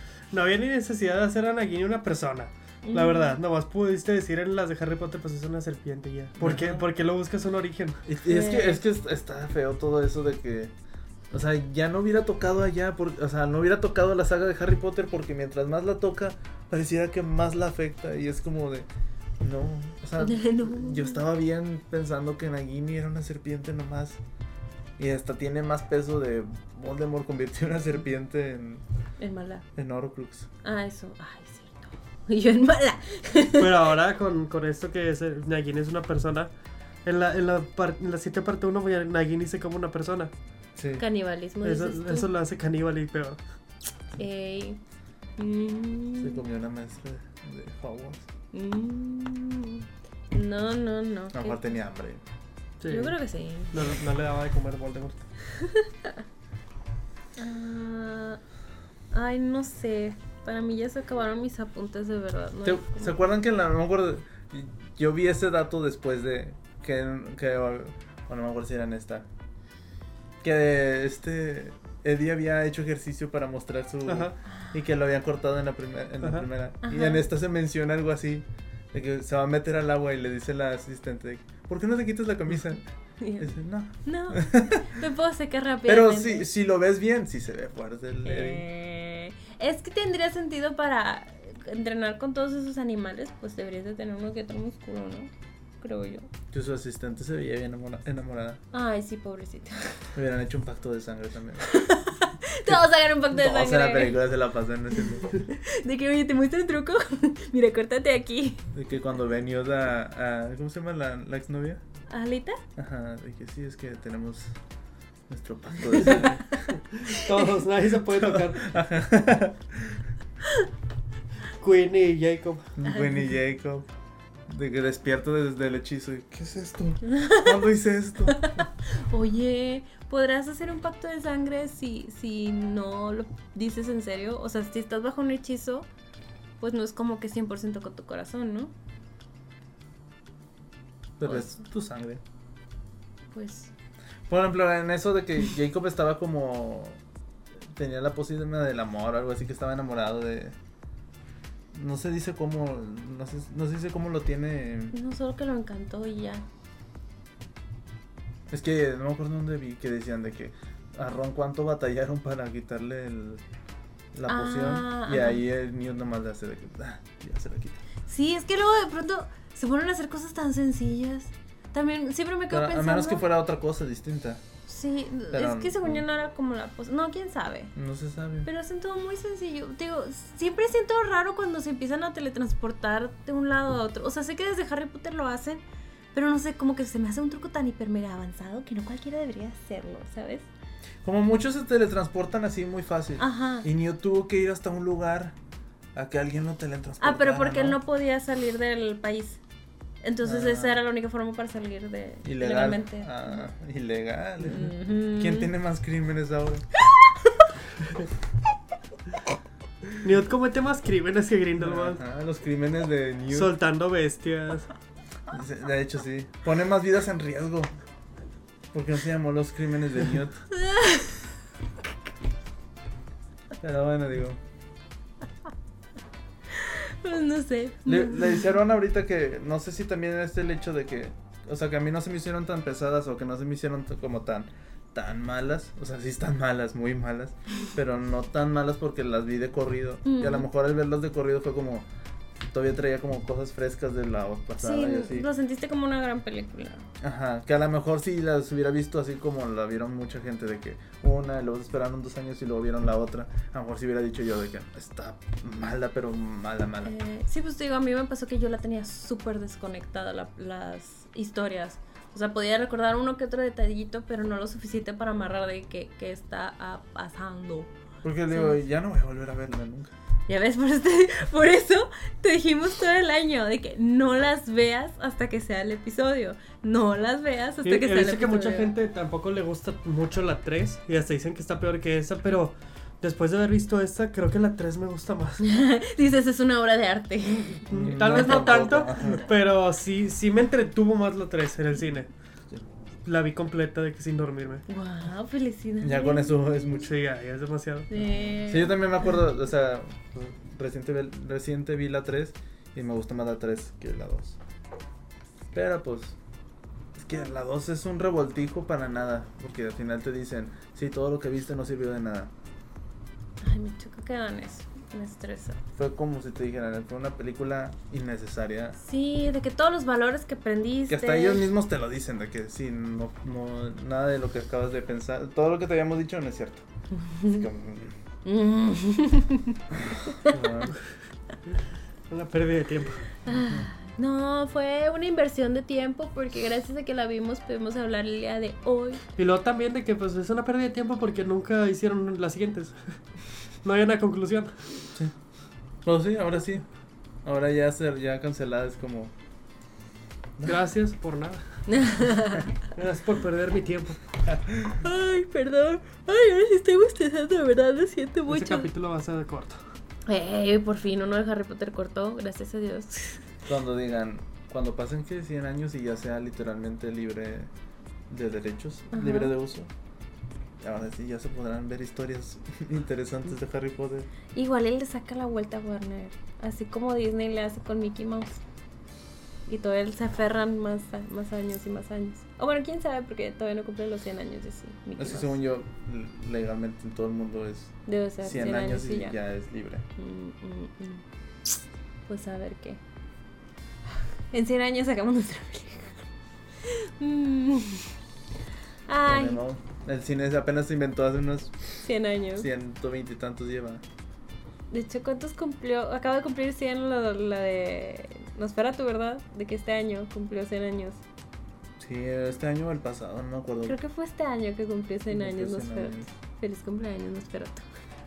No había ni necesidad de hacer a Nagini una persona. La Mm. verdad, nomás pudiste decir en las de Harry Potter, pues es una serpiente y ya. ¿Por qué, Ajá. ¿Por qué lo buscas un origen? Y, y es, Sí. que, es que es- está feo todo eso de que, o sea, ya no hubiera tocado allá, por, o sea, no hubiera tocado la saga de Harry Potter porque mientras más la toca, pareciera que más la afecta y es como de, no, o sea, No. Yo estaba bien pensando que Nagini era una serpiente nomás. Y hasta tiene más peso de Voldemort convirtió una serpiente en, Mm, En mala. en Horcrux. Ah, eso. Ay, es cierto. Y yo en mala. Pero ahora con, con esto que es, eh, Nagini es una persona. En la, en la, par- en la 7 parte 1, Nagini se come una persona. Sí. Canibalismo. Eso, dices tú. eso lo hace caníbal y peor. Ey. Mm. Se comió una maestra de, de Hogwarts. Mm. No, no, no. A lo qué- mejor tenía hambre. Sí. Yo creo que sí. no, no le daba de comer Voldemort. Ah, ay, no sé. Para mí ya se acabaron mis apuntes de verdad. ¿no? ¿Te- ¿Se acuerdan que en la, no me acuerdo, yo vi ese dato después de que, que bueno, no me acuerdo si era en esta. Que este Eddie había hecho ejercicio para mostrar su... Ajá. Y que lo habían cortado en la, primer- en la Ajá. primera. Y Ajá. en esta se menciona algo así. De que se va a meter al agua y le dice la asistente, de que, ¿por qué no te quitas la camisa? Y dice, no. No, me puedo secar rápido. Pero si, si lo ves bien, sí se ve fuerte el Eddie. Eh. es que tendría sentido para entrenar con todos esos animales, pues deberías de tener uno que otro músculo, ¿no? Creo yo. Que su asistente se veía bien enamora- enamorada. Ay, sí, pobrecito. Me hubieran hecho un pacto de sangre también. Todos hagan un pacto de Todos en la sangre. película se la pasan haciendo. De que, oye, te muestro un truco. Mira, córtate aquí. De que cuando ven Yoda a. ¿Cómo se llama la, la exnovia? ¿Alita? Ajá, de que sí, es que tenemos nuestro pacto de sangre. Todos, nadie se puede tocar. Queen y Jacob. Gwen y Jacob. De que despierto desde el hechizo. y, ¿Qué es esto? ¿Cuándo hice esto? Oye, ¿podrás hacer un pacto de sangre si, si no lo dices en serio? O sea, si estás bajo un hechizo, pues no es como que 100% con tu corazón, ¿no? Pero es tu sangre. Pues... Por ejemplo, en eso de que Jacob estaba como. Tenía la posibilidad del amor o algo así, que estaba enamorado de. No se dice cómo. No se, no se dice cómo lo tiene. No solo que lo encantó y ya. Es que no me acuerdo dónde vi que decían de que a Ron cuánto batallaron para quitarle el- la Ah, poción. Y ajá. ahí el Newt nomás le hace de que "Ah, ya se la quita. Sí, es que luego de pronto se ponen a hacer cosas tan sencillas. También siempre me quedo Pero a pensando... menos que fuera otra cosa distinta. Sí, Pero- mm. es que según yo no era como la pos- No, quién sabe. No se sabe. Pero hacen todo muy sencillo. Digo, siempre siento raro cuando se empiezan a teletransportar de un lado a otro. O sea, sé que desde Harry Potter lo hacen, pero no sé, como que se me hace un truco tan hiper mega avanzado que no cualquiera debería hacerlo, ¿sabes? Como muchos se teletransportan así muy fácil. Ajá. Y Newt tuvo que ir hasta un lugar a que alguien lo teletransportara. Ah, pero porque él no podía salir del país. Entonces Ah. esa era la única forma para salir de Ilegal. legalmente. Ah, ilegal. Ujú. ¿Quién tiene más crímenes ahora? Newt comete más crímenes que Grindelwald. Ajá, los crímenes de Newt. Soltando bestias. Sí, De hecho, sí. Pone más vidas en riesgo. Porque no se llamó los crímenes de Newt. Pero bueno, digo. Pues no sé. Le, le hicieron ahorita que. No sé si también es el hecho de que. O sea, que a mí no se me hicieron tan pesadas o que no se me hicieron t- como tan tan malas, o sea, sí están malas, muy malas, pero no tan malas porque las vi de corrido. Y a lo Ujú. mejor al verlas de corrido fue como, todavía traía como cosas frescas de la pasada y Sí, así. lo sentiste como una gran película. Ajá, que a lo mejor si las hubiera visto así como la vieron mucha gente de que una, y luego se esperaron dos años y luego vieron la otra, a lo mejor si hubiera dicho yo de que está mala, pero mala, mala. Eh, sí, pues te digo, a mí me pasó que yo la tenía súper desconectada, la- las historias. O sea, podía recordar uno que otro detallito, pero no lo suficiente para amarrar de qué qué está ah, pasando. Porque le digo, ya no voy a volver a verla nunca. Ya ves, por, este- por eso te dijimos todo el año de que no las veas hasta que sea el episodio. No las veas hasta Y- que y sea el dice episodio. que mucha gente tampoco le gusta mucho la 3 y hasta dicen que está peor que esa, pero después de haber visto esta, creo que la 3 me gusta más. Dices, es una obra de arte. Mm, Tal vez no tanto, pero sí, sí me entretuvo más la 3 en el cine. La vi completa de que sin dormirme. wow, felicidades. Ya con eso es mucho. Sí, ya, ya es demasiado. Eh. Sí. Sí, yo también me acuerdo, o sea, reciente, ve- reciente vi la 3 y me gusta más la 3 que la 2. Pero pues, es que la 2 es un revoltijo para nada, porque al final te dicen, sí, todo lo que viste no sirvió de nada. Ay, me choca que hagan eso. Me estresa. Fue como si te dijeran, fue una película innecesaria. Sí, de que todos los valores que aprendiste. Que hasta ellos mismos te lo dicen, de que sí, no, no, nada de lo que acabas de pensar, todo lo que te habíamos dicho no es cierto. Es como, mm, Mm. no. Una pérdida de tiempo. No, fue una inversión de tiempo porque gracias a que la vimos pudimos hablar el día de hoy. Y luego también de que pues es una pérdida de tiempo porque nunca hicieron las siguientes. No hay una conclusión. No, sí, ahora sí. Ahora ya, ser, ya cancelada es como... Gracias por nada. Gracias por perder mi tiempo. Este Ay, perdón. Ay, ahora sí estoy bostezando, de verdad, lo siento Este mucho. capítulo va a ser corto. Ey, Eh, por fin uno de Harry Potter cortó, gracias a Dios. Cuando digan, cuando pasen que 100 años y ya sea literalmente libre de derechos, Ajá. libre de uso, ahora sí ya se podrán ver historias interesantes de Harry Potter. Igual él le saca la vuelta a Warner, así como Disney le hace con Mickey Mouse. Y todo él se aferran más, a- más años y más años. O bueno, quién sabe, porque todavía no cumple los 100 años de sí. Mickey Así Mouse. según yo, l- legalmente en todo el mundo es Debe ser 100, años y ya. es libre. Mm, mm, mm. Pues a ver qué. En 100 años sacamos nuestra película. Mm. Ya Ay, ni modo. El cine se apenas se inventó hace unos 100 años. 120 y tantos lleva. De hecho, ¿cuántos cumplió? Acaba de cumplir 100 la, la de Nosferatu, ¿verdad? De que este año cumplió 100 años. Sí, este año o el pasado, no me acuerdo. Creo que fue este año que cumplió 100 Creo que años 100 Nosferatu. años. Feliz cumpleaños Nosferatu.